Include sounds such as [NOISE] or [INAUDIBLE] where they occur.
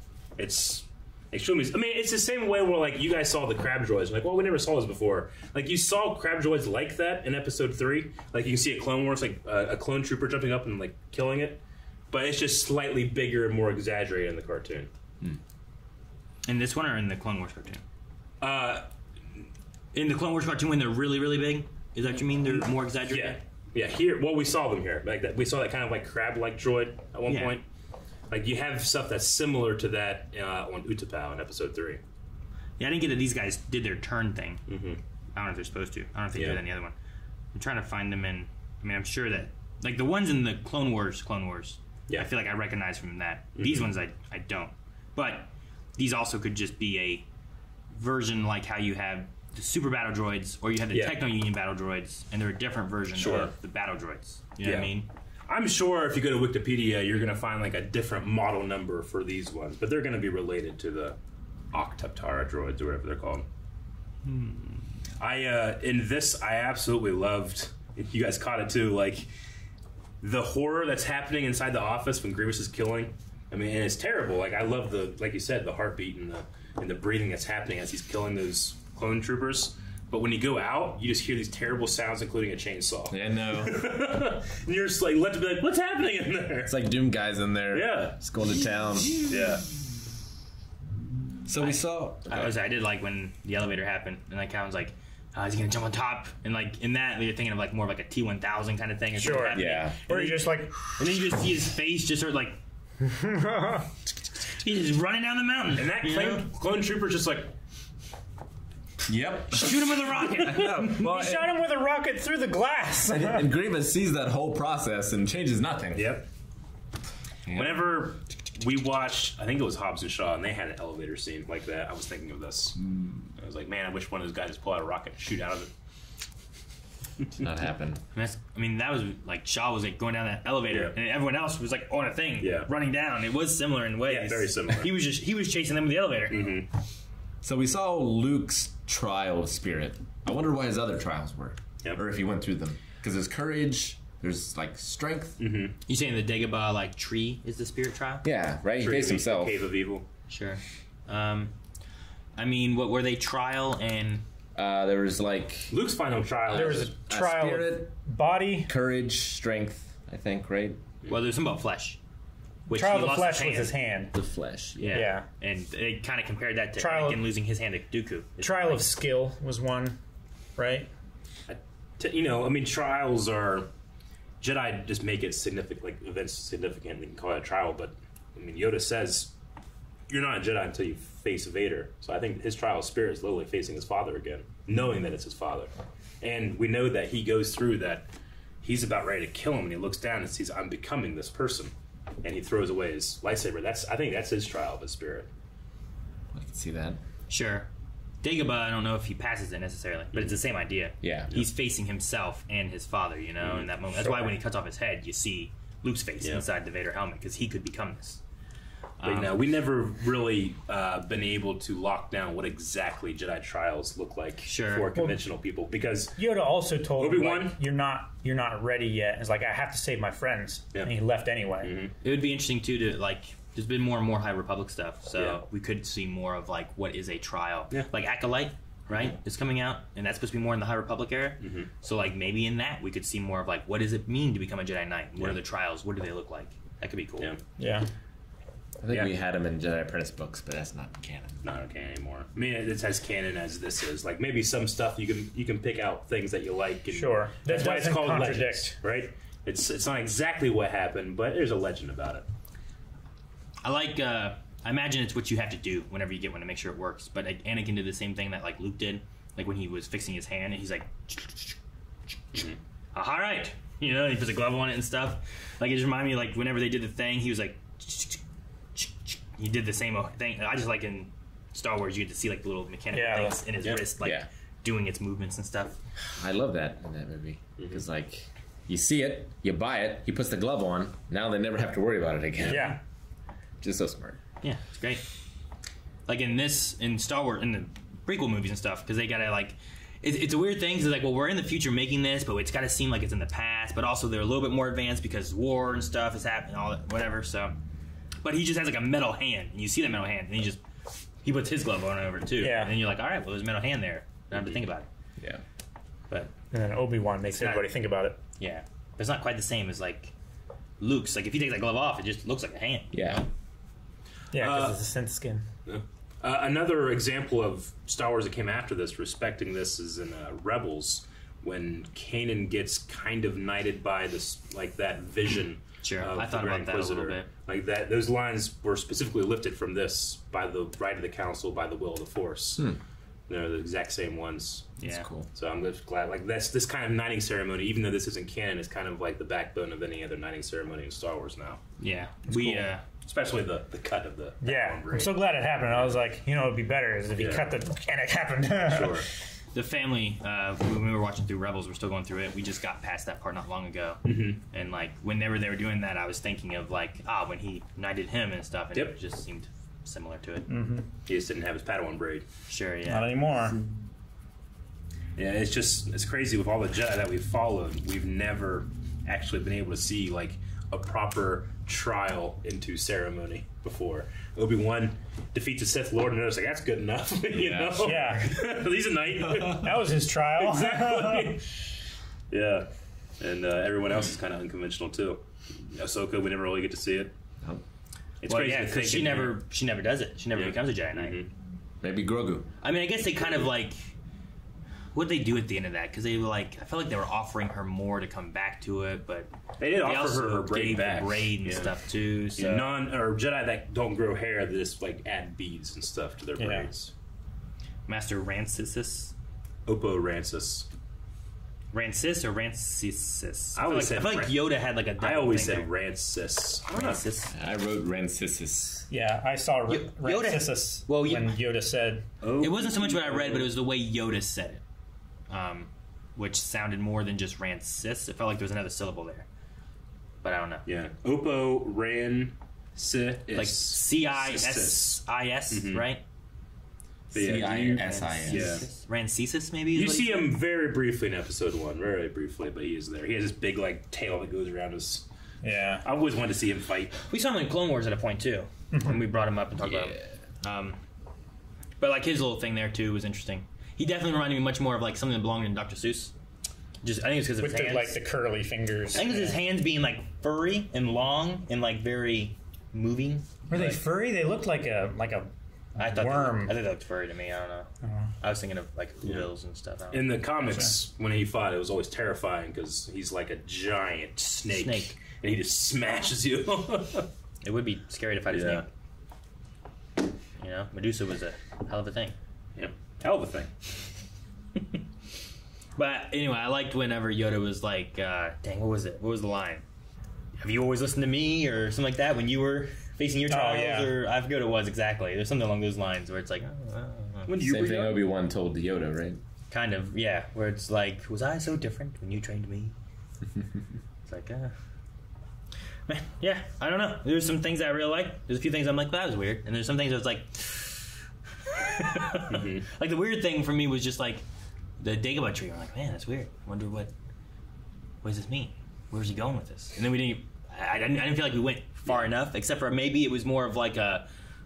it's extremely. I mean, it's the same way where like you guys saw the crab droids, like, well, we never saw this before. Like you saw crab droids like that in episode three. Like you can see a Clone Wars, like uh, a clone trooper jumping up and like killing it, but it's just slightly bigger and more exaggerated in the cartoon. In this one or in the Clone Wars cartoon? Uh, in the Clone Wars cartoon, when they're really, really big, is that what you mean? They're more exaggerated. Yeah, yeah. here. Well, we saw them here. Like that, we saw that kind of like crab-like droid at one Yeah. point. Like you have stuff that's similar to that uh, on Utapau in episode three. Yeah, I didn't get that these guys did their turn thing. Mm-hmm. I don't know if they're supposed to. I don't know if they Yeah. did that in the other one. I'm trying to find them in. I mean, I'm sure that like the ones in the Clone Wars, Clone Wars. Yeah. I feel like I recognize from that. These Mhm. ones I I don't. But these also could just be a version like how you have the Super Battle Droids or you have the Yeah. Techno Union Battle Droids, and they're a different version Sure. of the Battle Droids. You know what I mean? I'm sure if you go to Wikipedia, you're going to find like a different model number for these ones, but they're going to be related to the Octuptarra droids or whatever they're called. I uh, in this, I absolutely loved. You guys caught it too, like the horror that's happening inside the office when Grievous is killing. I mean, and it's terrible. Like I love the, like you said, the heartbeat and the and the breathing that's happening as he's killing those clone troopers. But when you go out, you just hear these terrible sounds, including a chainsaw. Yeah, no. [LAUGHS] and you're just like left to be like, what's happening in there? It's like Doom guys in there. Yeah. Just going to town. Yeah. So we saw. I was I did like when the elevator happened, and like I was like, uh, is he gonna jump on top? And like in that, you're thinking of like more of like a T one thousand kind of thing. or something Sure. happening. Yeah. Or you just like, and then you just see his face just sort of like [LAUGHS] [LAUGHS] he's just running down the mountain. And that you clone, clone trooper's just like, Yep. shoot him with a rocket. [LAUGHS] Well, [LAUGHS] he shot him with a rocket through the glass. and, and Grievous sees that whole process and changes nothing. yep. Whenever we watched, I think it was Hobbs and Shaw, and they had an elevator scene like that, I was thinking of this. Mm. I was like, man, I wish one of those guys just pull out a rocket and shoot out of it. Did not happen. And that's, I mean, that was like Shaw was like going down that elevator, Yeah. and everyone else was like on a thing, Yeah. running down. It was similar in ways. Yeah, very similar. He was just he was chasing them with the elevator. Mm-hmm. So we saw Luke's trial of spirit. I wonder why his other trials were, Yep. or if he went through them. Because there's courage, there's like strength. Mm-hmm. You saying the Dagobah like tree is the spirit trial? Yeah, right. He faced himself. Cave of Evil. Sure. Um, I mean, what were they? Trial and uh, there was like Luke's final trial. There was a trial spirit, of body. courage, strength. I think right. Well, there's something about flesh. Which Trial of the flesh his was his hand. The flesh. Yeah. Yeah. And they kind of compared that to Trial- Anakin losing his hand to Dooku. Trial of skill was one, right? T- you know, I mean, trials are Jedi just make it significant, like events significant. You can call it a trial, but I mean, Yoda says you're not a Jedi until you face Vader. So I think his trial of spirit is literally facing his father again, knowing that it's his father, and we know that he goes through that. He's about ready to kill him, and he looks down and sees, "I'm becoming this person," and he throws away his lightsaber. That's I think that's his trial of his spirit. I can see that. Sure. Dagobah, I don't know if he passes it necessarily, but it's the same idea. Yeah. He's facing himself and his father, you know, mm-hmm. in that moment. That's why when he cuts off his head, you see Luke's face Yeah. inside the Vader helmet because he could become this. But Um, no, we never really uh, been able to lock down what exactly Jedi trials look like for conventional people because Yoda also told him, Obi-Wan? like, "You're not, you're not ready yet." It's like I have to save my friends, and he left anyway. Mm-hmm. It would be interesting too to like. There's been more and more High Republic stuff, so Yeah. we could see more of like what is a trial, yeah. like Acolyte, right? Is coming out, and that's supposed to be more in the High Republic era. Mm-hmm. So like maybe in that we could see more of like what does it mean to become a Jedi Knight? What Yeah. are the trials? What do they look like? That could be cool. Yeah. Yeah. I think Yeah. we had him in Jedi Apprentice books, but that's not canon. not canon anymore. I mean, it's as canon as this is. Like maybe some stuff you can you can pick out things that you like. And Sure. that's That why it's called contradict. legends, right? It's it's not exactly what happened, but there's a legend about it. I like. uh I imagine it's what you have to do whenever you get one to make sure it works. But like, Anakin did the same thing that like Luke did, like when he was fixing his hand, and he's like, "All right," you know, he puts a glove on it and stuff. Like it just reminded me, like whenever they did the thing, he was like, he did the same thing. I just like in Star Wars, you get to see like the little mechanical Yeah. things in his Yeah. wrist, like Yeah. doing its movements and stuff. I love that in that movie mm-hmm. because like you see it, you buy it, he puts the glove on. Now they never have to worry about it again. Yeah. just so smart. Yeah, it's great. Like in this, in Star Wars, in the prequel movies and stuff, because they gotta like, it's a weird thing. Cause like, well, we're in the future making this, but it's gotta seem like it's in the past. But also, they're a little bit more advanced because war and stuff is happening, all that, whatever. So, but he just has like a metal hand, and you see that metal hand, and he just he puts his glove on over it too. Yeah. and then you're like, all right, well, there's a metal hand there. Don't have to think about it. Yeah, but And then Obi Wan makes not- everybody think about it. yeah, but it's not quite the same as like Luke's. Like if you take that glove off, it just looks like a hand. Yeah. Yeah, because Uh, it's a synth skin. Yeah. Uh, another example of Star Wars that came after this, respecting this, is in uh, Rebels when Kanan gets kind of knighted by this, like that vision. Sure, of I thought about that a little bit. Like that, those lines were specifically lifted from this by the right of the Council, by the will of the Force. Hmm. They're the exact same ones. That's Yeah. cool. So I'm just glad. Like that's this kind of knighting ceremony, even though this isn't canon, is kind of like the backbone of any other knighting ceremony in Star Wars now. Yeah, It's we cool. uh, especially the the cut of the Yeah, I'm so glad it happened. I was like, you know, it'd be better is if he Yeah. cut the and it happened. [LAUGHS] Sure. The family uh, when we were watching through rebels we're still going through it we just got past that part not long ago Mhm. and like whenever they were doing that i was thinking of like ah when he knighted him and stuff and Yep. it just seemed similar to it Mm-hmm. He just didn't have his Padawan braid. sure yeah Not anymore. Yeah, it's just it's crazy with all the Jedi that we've followed. We've never actually been able to see like a proper trial into ceremony before. Obi Wan defeats a Sith Lord, and I was like, "That's good enough," [LAUGHS] you Yeah. know? Yeah. [LAUGHS] he's a knight. [LAUGHS] that was his trial. exactly. yeah, and uh, everyone else is kind of unconventional too. Ahsoka, we never really get to see it. It's well, crazy yeah to 'cause think she never she never does it she never Yeah. becomes a jedi knight Maybe Grogu. i mean i guess they kind of like what did they do at the end of that because they were like i felt like they were offering her more to come back to it but They did offer also her her braid back, braid and Yeah. stuff too so Yeah, non or Jedi that don't grow hair, they just like add beads and stuff to their Yeah. braids. master rancisis Oppo Rancis. Rancis or Rancisis? I feel always like, I said feel like Yoda had like a. I always thing said there. Rancis. I. Rancis. I wrote Rancisis. Yeah, I saw R- Yoda- Rancisis well, when Yoda said, oh. It wasn't so much what I read, but it was the way Yoda said it, um, which sounded more than just Rancis. It felt like there was another syllable there, but I don't know. Yeah. Oppo Ran Si Like C I S I S, Mhm. right? Yeah. C-I-S-I-S. Yeah. Rancisis, maybe. is You see him very briefly in episode one, very briefly, but he is there. He has this big like tail that goes around his. Yeah. I always wanted to see him fight. We saw him in Clone Wars at a point too, when we brought him up and talked about him. Um, But like his little thing there too was interesting. He definitely reminded me much more of like something that belonged in Dr. Seuss. Just I think it's because of With his the, hands. like the curly fingers. I think it's his hands being like furry and long and like very moving. Were they Like, furry? They looked like a like a I thought worm. They, I think they looked furry to me. I don't know. Oh. I was thinking of like wheels and stuff. I don't In know. the comics, when he fought, it was always terrifying because he's like a giant snake, Snake. and he just smashes you. [LAUGHS] it would be scary to fight a Yeah. snake. You know, Medusa was a hell of a thing. Yeah, hell of a thing. [LAUGHS] But anyway, I liked whenever Yoda was like, uh, "Dang, what was it? What was the line? Have you always listened to me?" or something like that when you were facing your Oh, trials, yeah. or I forget what it was exactly. There's something along those lines where it's like, oh, oh, oh. Same thing Obi Wan told Yoda, right? kind of, yeah, where it's like, was I so different when you trained me? [LAUGHS] it's like, uh, man, yeah, I don't know. There's some things I really like. There's a few things I'm like, that was weird, and there's some things I was like, Mm-hmm. [LAUGHS] like the weird thing for me was just like the Dagobah tree. I'm like, man, that's weird. I wonder what what does this mean? Where's he going with this? And then we didn't. I, I didn't, I didn't feel like we went far enough, except for maybe it was more of like a